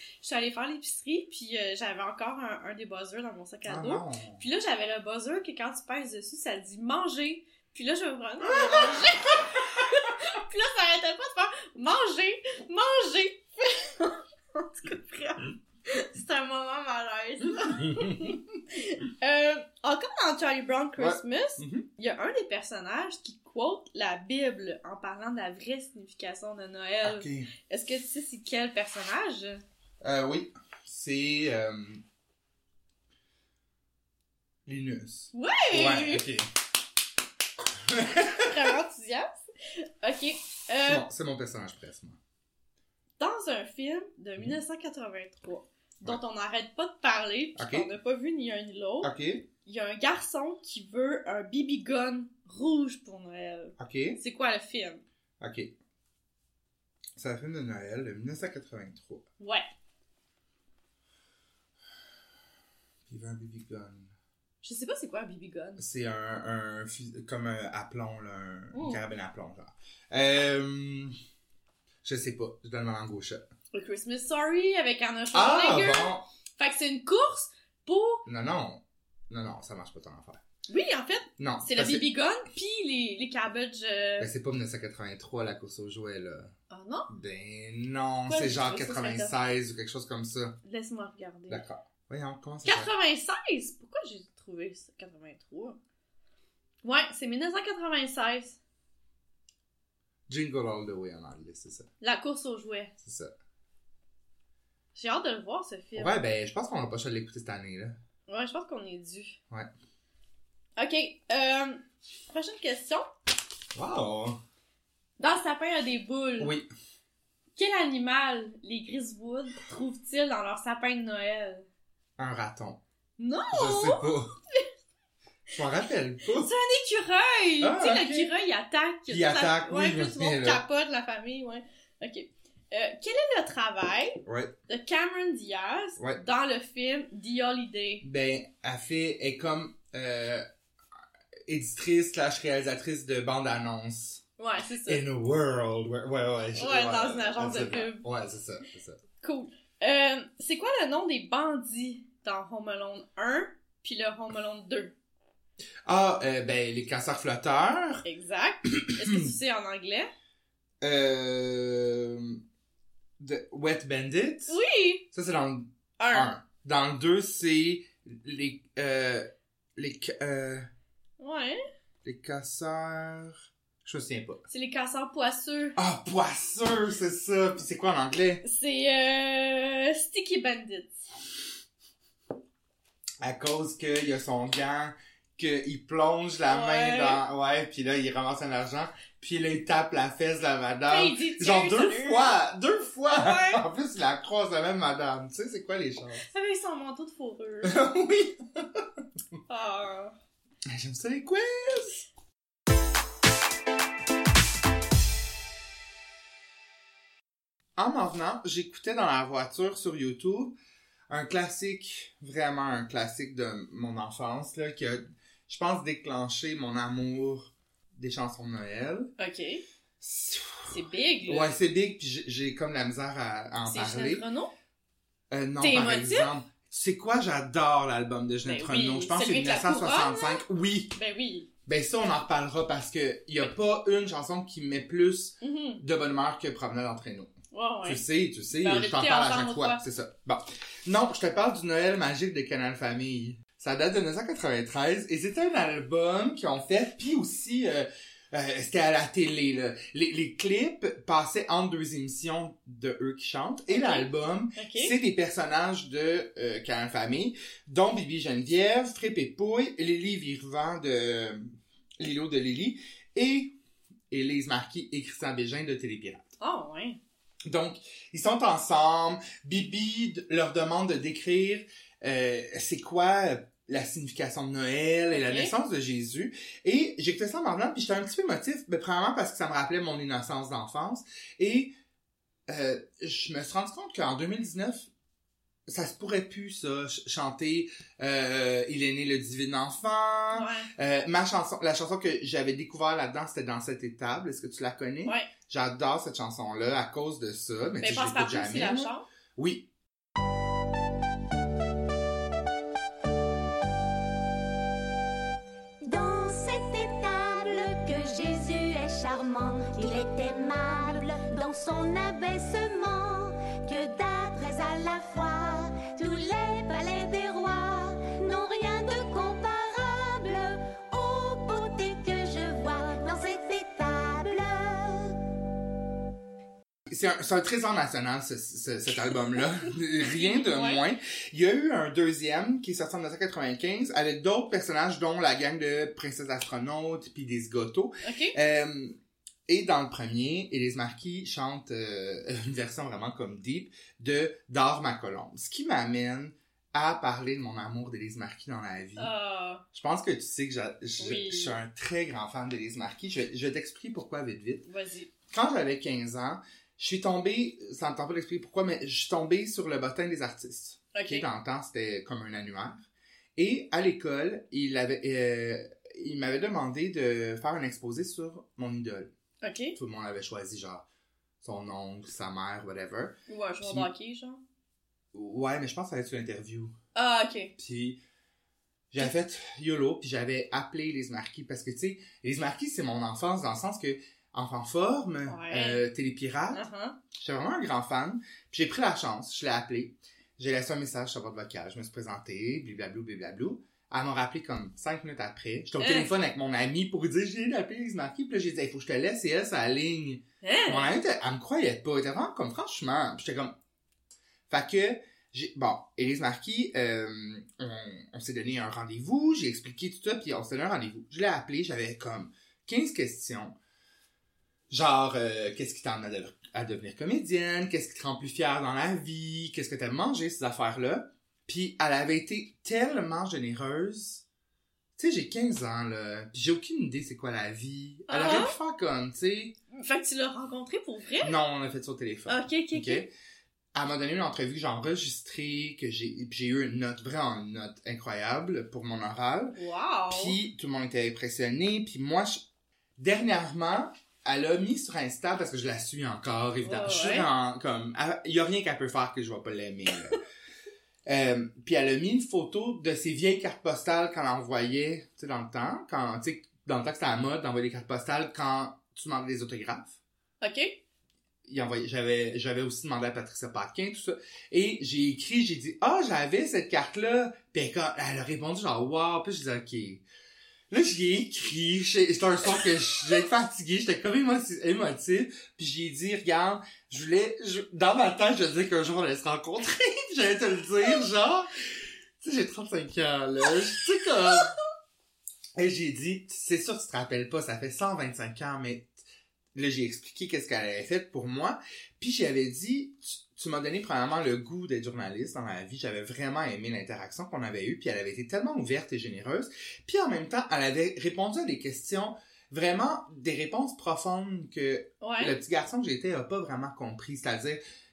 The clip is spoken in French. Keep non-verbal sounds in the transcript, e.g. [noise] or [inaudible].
suis allée faire l'épicerie, puis euh, j'avais encore un, un des buzzers dans mon sac à Ah dos. non. Puis là, j'avais le buzzer que quand tu pèses dessus, ça dit manger. Puis là, je me prenais. [laughs] Puis là, ça arrêtait pas de faire manger, manger. [laughs] en tout cas, bref. C'est un moment malaise. Euh, encore dans Charlie Brown Christmas, il Mhm. y a un des personnages qui quote la Bible en parlant de la vraie signification de Noël. ok. Est-ce que tu sais c'est quel personnage? Euh, oui. C'est euh... Linus. Ouais! [laughs] Ouais, ok. Vraiment enthousiaste. Ok. Euh, Bon, c'est mon personnage presque. moi. dans un film de Mhm. 1983 dont on n'arrête pas de parler, puis Ok. Ah. qu'on n'a pas vu ni un ni l'autre, Ok, il y a un garçon qui veut un BB gun rouge pour Noël. ok, C'est quoi le film? ok. C'est un film de Noël de 1983. Ouais, Il veut un BB gun. je sais pas c'est quoi un BB gun. C'est un, un fus- comme un à plomb, là, un une Oh. carabine à plomb, genre. Euh, je sais pas, je donne ma langue au chat. A Christmas Story avec Arnold Ah, Schwarzenegger. bon! Fait que c'est une course pour... Non, non. Non, non, ça marche pas ton affaire. Oui, en fait, Non, c'est le parce que- BB gun puis les, les cabbage... euh, Ben, c'est pas 1983, la course aux jouets, là. Oh non, Ben, non, Quoi, c'est je- genre je- 96 ou quelque chose comme ça. laisse-moi regarder. D'accord. Voyons, comment ça s'appelle? 96? Pourquoi j'ai trouvé ça? 83? Ouais, c'est 1996. Jingle All the Way en anglais, c'est ça. La course aux jouets. C'est ça. J'ai hâte de le voir, ce film. Ouais, ben, je pense qu'on n'a pas choisi de l'écouter cette année, là. Ouais, je pense qu'on est dû. Ouais. Ok, euh, prochaine question. Wow! Dans le sapin à des boules, Oui. quel animal les Griswood trouvent-ils dans leur sapin de Noël? Un raton. Non! Je sais pas. je m'en rappelle pas. Écureuil! Ah, tu sais, ok. le cureuil il attaque. Il Toute la- attaque, oui, ouais, je me plus tout le monde souviens, là. capote, la famille, ouais. Ok. Euh, quel est le travail Ouais. de Cameron Diaz Ouais. dans le film The Holiday? Ben, elle fait, elle est comme euh, éditrice slash réalisatrice de bande-annonce. Ouais, c'est ça. In a world where... Ouais, ouais. je- Ouais, dans une agence de absolument. pub. Ouais, c'est ça, c'est ça. Cool. Euh, c'est quoi le nom des bandits dans Home Alone 1 puis le Home Alone 2? Ah, euh, ben, les casseurs-flotteurs. [coughs] Exact. Est-ce que tu sais en anglais? Euh... The Wet Bandit. Oui! Ça, c'est dans le Un. 1. Dans le 2, c'est les... Euh, les... ca- Euh, Ouais. les casseurs... Je me souviens pas. C'est les casseurs poisseux. Ah, poisseux, c'est ça. Puis c'est quoi en anglais? C'est euh, Sticky Bandits. À cause qu'il y a son gant, qu'il plonge la Ouais. main dans... Ouais, puis là, il ramasse un argent. Puis là, il tape la fesse de la Là, madame. il dit, Euh, Genre Tiens, deux salut. fois! Deux fois! Ouais. En plus, il la croise la même madame. Tu sais, c'est quoi [laughs] les choses? Avec son manteau de [laughs] fourrure. oui! Ah. J'aime ça les quiz! En m'en venant, j'écoutais dans la voiture sur YouTube un classique, vraiment un classique de mon enfance, là, qui a, je pense, déclenché mon amour des chansons de Noël. Ok. C'est big, là. Ouais, c'est big, puis j'ai- j'ai comme la misère à, à en C'est parler. Gisèle Renaud? Euh, non, T'es par émotif? exemple. C'est quoi, j'adore l'album de Jeannette Ben oui, Renaud. Je pense que c'est celui avec la 1965. Oui. Ben oui. Ben ça, on en reparlera parce que il y a pas une chanson qui met plus Mhm. de bonne humeur que Promenade entre nous. Ouais, ouais. Tu sais, tu sais, Ben, on je t'en l'écoutait parle à ensemble chaque l'autre fois, fois. c'est ça. Bon. Non, je te parle du Noël magique de Canal Famille. Ça date de 1993 et c'était un album qu'ils ont fait, puis aussi, euh, euh, c'était à la télé. là. Les, les clips passaient entre deux émissions de eux qui chantent et Ok. l'album Ok. c'est des personnages de euh, Canal Famille, dont Bibi Geneviève, Frippe et Pouille, Lily Virvant de euh, L'îlot de Lily et Élise Marquis et Christian Bégin de Télépirate. Ah, ouais. Donc, ils sont ensemble. Bibi d- leur demande de décrire euh, c'est quoi euh, la signification de Noël et la Ok. naissance de Jésus. Et j'écoutais ça en m'en venant, puis j'étais un petit peu motif, mais premièrement parce que ça me rappelait mon innocence d'enfance. Et euh, je me suis rendu compte qu'en 2019, ça se pourrait plus, ça, ch- chanter euh, Il est né le divin enfant. Ouais. Euh, ma chanson, la chanson que j'avais découvert là-dedans, c'était dans cette étable. Est-ce que tu la connais? Ouais. J'adore cette chanson-là à cause de ça, Mais mais, tu sais, je Ben, passe l'écoute par aussi jamais. la là. chante. Oui. Dans cette étable que Jésus est charmant, il est aimable dans son abaissement, que d'après à la fois, tous les palais des rois n'ont rien de comparable aux beautés que je vois dans cette étable. C'est un, c'est un trésor national, ce- ce- [laughs] cet album-là. Rien de Ouais. moins. Il y a eu un deuxième qui est sorti en 1995 avec d'autres personnages, dont la gang de Princesse Astronaute puis des Gotos. Ok. Euh, Et dans le premier, Élise Marquis chante euh, [laughs] une version vraiment comme deep de Dors ma colombe. Ce qui m'amène à parler de mon amour d'Élise Marquis dans la vie. Ah, Je pense que tu sais que j'a- je, Oui. je suis un très grand fan d'Élise Marquis. Je, vais- je vais t'expliquer pourquoi vite vite. vas-y. Quand j'avais 15 ans, je suis tombée, ça me tente pas d'expliquer pourquoi, mais je suis tombée sur le bottin des artistes. Ok. Qui, dans le temps, c'était comme un annuaire. Et à l'école, il avait, euh, il m'avait demandé de faire un exposé sur mon idole. Ok. Tout le monde avait choisi, genre, son oncle, sa mère, whatever. Ou un joueur Puis- d'hockey, genre. Ouais, mais je pense que ça allait être une interview. Ah, ok. Puis, j'avais fait YOLO, puis j'avais appelé les Marquis. Parce que, tu sais, les Marquis, c'est mon enfance, dans le sens que, enfant forme, Ouais. euh, télépirate, Uh-huh. J'étais vraiment un grand fan. Puis j'ai pris la chance, je l'ai appelée. J'ai laissé un message sur votre vocal. Je me suis présenté, blablabla, blablabla. Elle m'a rappelé comme cinq minutes après. J'étais au Hein? téléphone avec mon ami pour lui dire j'ai l'appelé, il se marquait. Puis là, j'ai dit, il faut que je te laisse et elle, ça ligne. Hein? Mon ami, était- elle me croyait pas. Elle était vraiment comme, franchement. Puis j'étais comme. Fait que, j'ai, bon, Élise Marquis, euh, on, on s'est donné un rendez-vous. J'ai expliqué tout ça, puis on s'est donné un rendez-vous. Je l'ai appelée, j'avais comme 15 questions. Genre, euh, qu'est-ce qui t'emmène à, dev- à devenir comédienne? Qu'est-ce qui te rend plus fière dans la vie? Qu'est-ce que t'aimes manger? Ces affaires-là. Puis elle avait été tellement généreuse. Tu sais, j'ai 15 ans, là. Puis j'ai aucune idée c'est quoi la vie. Elle aurait pu faire comme, tu sais. Fait que tu l'as rencontré pour vrai? Non, on a fait ça au téléphone. Ok, Ah, ok, ok. OK? Elle m'a donné une entrevue que j'ai enregistrée, que j'ai puis j'ai eu une note, vraiment une note incroyable pour mon oral. Wow! Puis tout le monde était impressionné. Puis moi, je- dernièrement, elle a mis sur Insta, parce que je la suis encore, évidemment. Ouais, Je suis ouais. en- comme... elle- Il y a rien qu'elle peut faire que je vais pas [laughs] l'aimer, là. Euh, puis elle a mis une photo de ses vieilles cartes postales qu'elle envoyait, tu sais, dans le temps, quand, tu sais, dans le temps que c'était à la mode d'envoyer des cartes postales quand tu demandes des autographes Ok. il envoyait- j'avais j'avais aussi demandé à Patricia Paquin tout ça et j'ai écrit j'ai dit ah j'avais cette carte là puis elle, elle a répondu genre wow puis je dis ok là j'ai écrit j'ai- c'était un son que j'étais fatigué j'étais comme émo- émotif puis j'ai dit regarde je voulais je- dans ma tête je disais qu'un jour on allait se rencontrer [laughs] puis j'allais te le dire genre tu sais j'ai 35 ans là tu sais comme et j'ai dit c'est sûr que tu te rappelles pas ça fait 125 ans mais là j'ai expliqué qu'est-ce qu'elle avait fait pour moi puis j'avais dit tu, tu m'as donné premièrement le goût d'être journaliste dans ma vie j'avais vraiment aimé l'interaction qu'on avait eue puis elle avait été tellement ouverte et généreuse puis en même temps elle avait répondu à des questions vraiment des réponses profondes que Ouais. le petit garçon que j'étais a pas vraiment compris c'est-à-dire